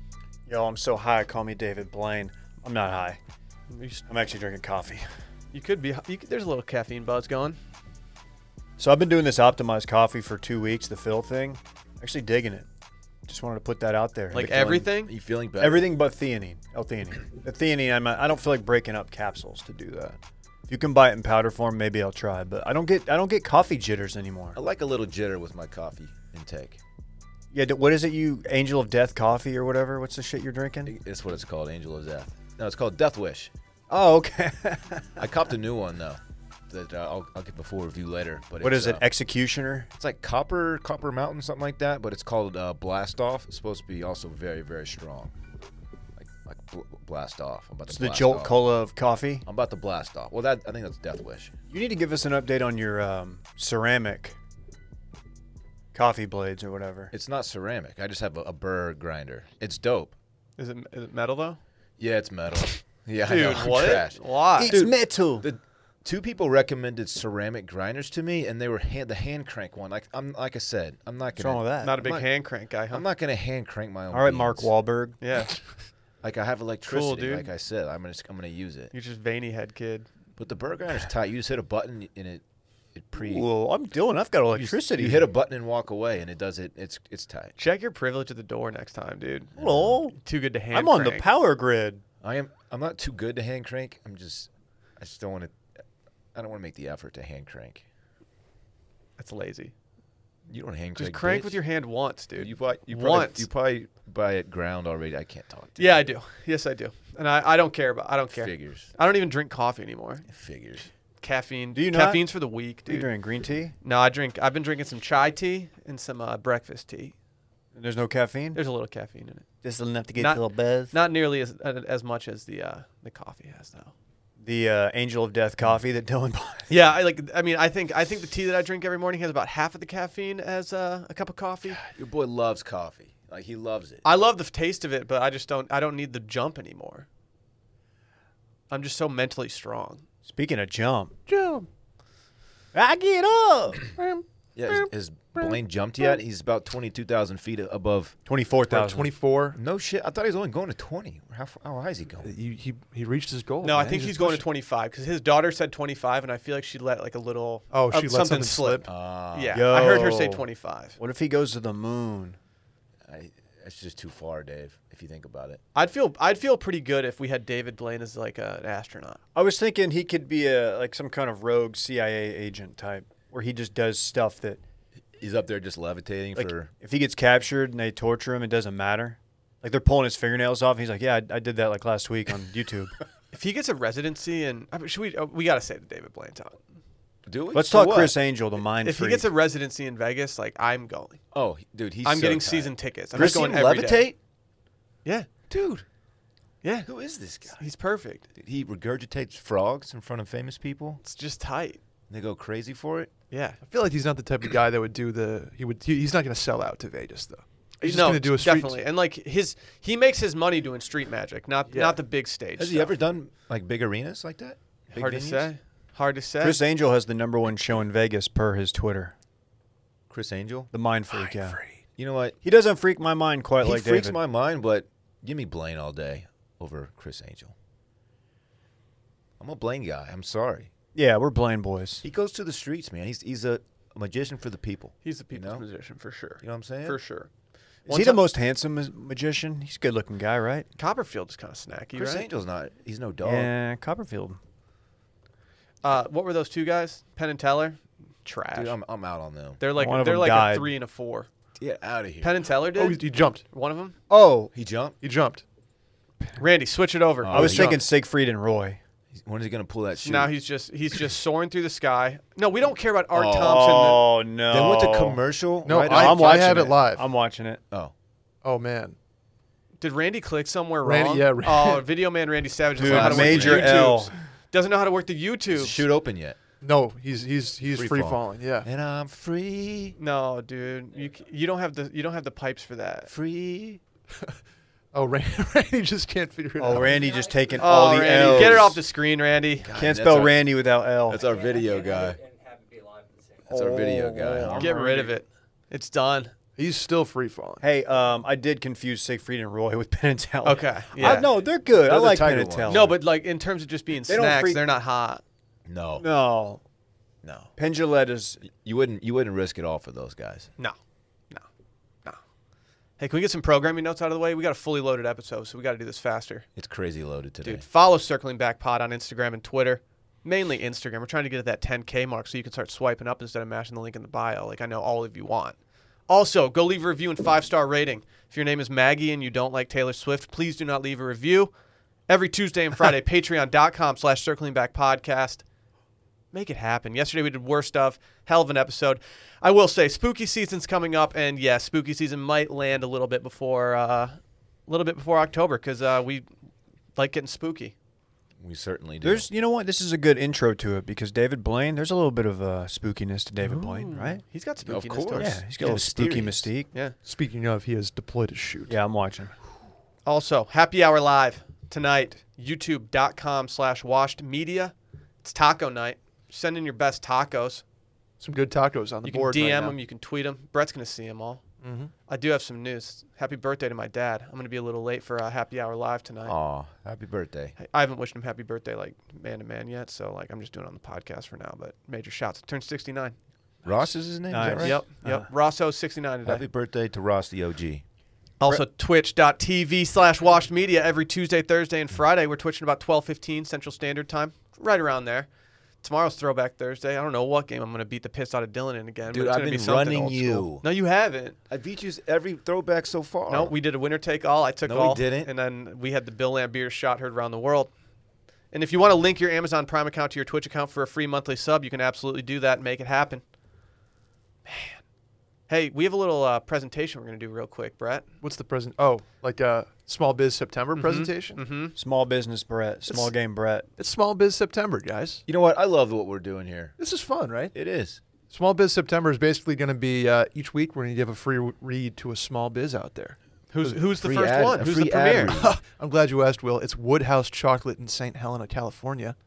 Yo, I'm so high. Call me David Blaine. I'm not high. You s- I'm actually drinking coffee. You could be. You could, there's a little caffeine buzz going. So I've been doing this optimized coffee for two weeks, the fill thing. Actually digging it. Just wanted to put that out there. Like Everything- everything. you feeling better? everything but theanine, L-theanine. the theanine, I'm not, I don't feel like breaking up capsules to do that. If you can buy it in powder form, maybe I'll try. But I don't get I don't get coffee jitters anymore. I like a little jitter with my coffee intake. Yeah, d- what is it? You Angel of Death coffee or whatever? What's the shit you're drinking? That's what it's called, Angel of Death. No, it's called Death Wish. Oh, okay. I copped a new one though, that uh, I'll, I'll give a full review later. But what it's, is it? uh, Executioner. it's like Copper Copper Mountain, something like that. But it's called uh, Blast Off. It's supposed to be also very very strong, like like bl- Blast Off. I'm about It's to the blast Jolt off. Cola of coffee. I'm about to blast off. Well, that I think that's Death Wish. You need to give us an update on your um, ceramic coffee blades or whatever. It's not ceramic. I just have a, a burr grinder. It's dope. Is it, is it metal though? Yeah, it's metal. yeah, I Dude, know, I'm what? Trash. Why? Dude, metal. The two people recommended ceramic grinders to me, and they were hand, the hand crank one. Like I'm, like I said, I'm not What's gonna. wrong with that? not a big I'm not- hand crank guy, huh? I'm not gonna hand crank my own. All right, Mark beans. Wahlberg. Yeah, Like I have electricity. dude. Like I said, I'm gonna, I'm gonna use it. you're just veiny head kid. But the burr grinder's tight. You just hit a button and it, it pre. Well, I'm doing. I've got you s- electricity. You hit a button and walk away, and it does it. It's, it's tight. Check your privilege at the door next time, dude. Hello. Too good to hand. I'm on the crank. power grid. I am. I'm not too good to hand crank. I'm just. I just don't want to. I don't want to make the effort to hand crank. That's lazy. You don't hand Just crank. crank bitch. with your hand once, dude. You buy. You probably. once. You probably buy it ground already. I can't talk. To yeah, I do. Yes, I do. And I, I don't care about. I don't you. care. Figures. I don't even drink coffee anymore. Figures. Caffeine. Do you not? caffeine's for the weak, Do you dude? drink green tea? No, I drink. I've been drinking some chai tea and some uh, breakfast tea. And there's no caffeine. There's a little caffeine in it. Just enough to get Not- a little buzz. Not nearly as as much as the uh, the coffee has though. The uh, Angel of Death coffee that Dylan bought. Yeah, I like. I mean, I think I think the tea that I drink every morning has about half of the caffeine as uh, a cup of coffee. Your boy loves coffee. Like he loves it. I love the taste of it, but I just don't. I don't need the jump anymore. I'm just so mentally strong. Speaking of jump, Jump. I get up. Yeah, has, has Blaine jumped yet? He's about twenty-two thousand feet above. Twenty-four thousand. Twenty-four. No shit. I thought he was only going to twenty. How, f- how high is he going? He, he he reached his goal. No, I Oh, man. think He he's just going to pushed- 25 because his daughter said 25, and I feel like she let like a little Oh, she uh, something, let something slip. slip. Ah, yeah, I heard her say Yo. 25. What if he goes to the moon? I, that's just too far, Dave. If you think about it. I'd feel I'd feel pretty good if we had David Blaine as like a, an astronaut. I was thinking he could be a like some kind of rogue CIA agent type, where he just does stuff that He's up there just levitating like for. if he gets captured and they torture him, it doesn't matter. Like they're pulling his fingernails off. And he's like, yeah, I, I did that like last week on YouTube. If he gets a residency and I mean, should we uh, we got to say that David Blaine's on. Do we? Let's For talk what? Chris Angel, the mind If he freak. gets a residency in Vegas, like I'm going. Oh, dude, he's. I'm so getting tight. season tickets. I'm Chris just going going every levitate, day. Yeah, dude. yeah. Who is this guy? He's perfect. Dude, he regurgitates frogs in front of famous people. It's just tight. And they go crazy for it. Yeah. I feel like he's not the type of guy that would do the. He would. He, he's not going to sell out to Vegas though. He's no, just going to do a street. definitely. And like his he makes his money doing street magic, not Yeah. not the big stage. Has he stuff. ever done like big arenas like that? Big Hard to venues? say. Hard to say. Chris Angel has the number one show in Vegas per his Twitter. Chris Angel. The mind freak, yeah. You know what? He doesn't freak my mind quite He like freaks David. my mind, but give me Blaine all day over Chris Angel. I'm a Blaine guy. I'm sorry. yeah, we're Blaine boys. He goes to the streets, man. He's he's a magician for the people. He's a people's know? musician for sure. You know what I'm saying? For sure. Is he the most handsome ma- magician? He's a good looking guy, right? Copperfield is kind of snacky, Chris right? Angel's not. He's no dog. Yeah, Copperfield. Uh, what were those two guys? Penn and Teller, trash. Dude, I'm, I'm out on them. they're like One of they're them like a died. three and a four. Get out of here. Penn and Teller did Oh, he, he jumped. one of them. Oh, he jumped. He jumped. Randy, switch it over. Oh, I was he thinking Siegfried and Roy. He's- When is he gonna pull that shoe? now he's just he's just soaring through the sky. No, we don't care about Art Oh. Thompson. Oh, no. They went to commercial. No, right I, after- I'm I watching have it, it. live. I'm watching it. oh, oh man. Did Randy click somewhere Randy- wrong? yeah, Randy- Oh, video man Randy Savage doesn't Dude, know how to major work the YouTubes. L. Doesn't know how to work the YouTube. is shoot open yet? No, he's he's he's Free free, fall. falling. Yeah. And I'm free, No, dude, you c- you don't have the you don't have the pipes for that. free. Oh, Randy, Randy just can't figure it Oh, out. Randy just taking all Oh, the Randy, L's. get it off the screen, Randy. God, Can't that's spell our- Randy without L. That's our video guy. And have it be live at the same That's our video Oh, guy. huh? I'm Get rid already- of it. It's done. He's still free falling. Hey, um, I did confuse Siegfried and Roy with Penn and Teller. Okay, yeah. I, no, they're good. I They're the like Penn tighter and ones. Teller. No, but like in terms of just being They don't snacks, freak- they're not hot. No, no, no, Penn Gillette is You wouldn't. You wouldn't risk it all for those guys. No, no, no. Hey, can we get some programming notes out of the way? We got a fully loaded episode, so we got to do this faster. It's crazy loaded today. Dude, follow Circling Back Pod on Instagram and Twitter. Mainly Instagram. We're trying to get to that 10K mark so you can start swiping up instead of mashing the link in the bio, like I know all of you want. Also, go leave a review and five star rating. If your name is Maggie and you don't like Taylor Swift, please do not leave a review. Every Tuesday and Friday, patreon.com slash circling back podcast. Make it happen. Yesterday we did worst of. Hell of an episode. I will say, spooky season's coming up, and yes, spooky season might land a little bit before uh, a little bit before October because uh, we like getting spooky. We certainly do. there's you know what this is a good intro to it because David Blaine. There's a little bit of uh, spookiness to David Blaine, right? He's got spooky. Of course. Yeah, he's got a Yeah, little spooky mystique. mysterious. Yeah. Speaking of, he has deployed his chute. Yeah, I'm watching. Also, happy hour live tonight, youtube.com slash washed media. It's taco night. Send in your best tacos. Some good tacos on the You can board. DM right now. them, you can tweet them. Brett's going to see them all. Mhm. I do have some news. Happy birthday to my dad. I'm going to be a little late for uh, happy hour live tonight. Aw, happy birthday. I- I haven't wished him happy birthday like man to man yet, so like I'm just doing it on the podcast for now. But major shouts. Turned 69. Ross is his name. Is Nice. that right? Yep, yep. Rosso 69 today. Happy birthday to Ross the OG. Also, twitch.tv slash washed media every Tuesday, Thursday, and Friday. We're twitching about 12.15 Central Standard Time, right around there. Tomorrow's Throwback Thursday. I don't know what game I'm going to beat the piss out of Dylan in again. but Dude, it's I've gonna be been something running old school. you. No, you haven't. I beat you every throwback so far. No, we did a winner take all. I took Oh. No, we all. didn't. And then we had the Bill Lambier shot heard around the world. And if you want to link your Amazon Prime account to your Twitch account for a free monthly sub, you can absolutely do that and make it happen. Man. Hey, we have a little uh, presentation we're going to do real quick, Brett. What's the present? Oh, like a small biz September presentation. Mm-hmm. Uh-huh. Small business Brett, small It's- game Brett. It's small biz September, guys. You know what? I love what we're doing here. This is fun, right? It is. Small biz September is basically going to be uh, each week we're going to give a free w- read to a small biz out there. Who's, who's the Free first ad- one? a Who's free the ad premiere? read. I'm glad you asked, Will. It's Woodhouse Chocolate in St. Helena, California.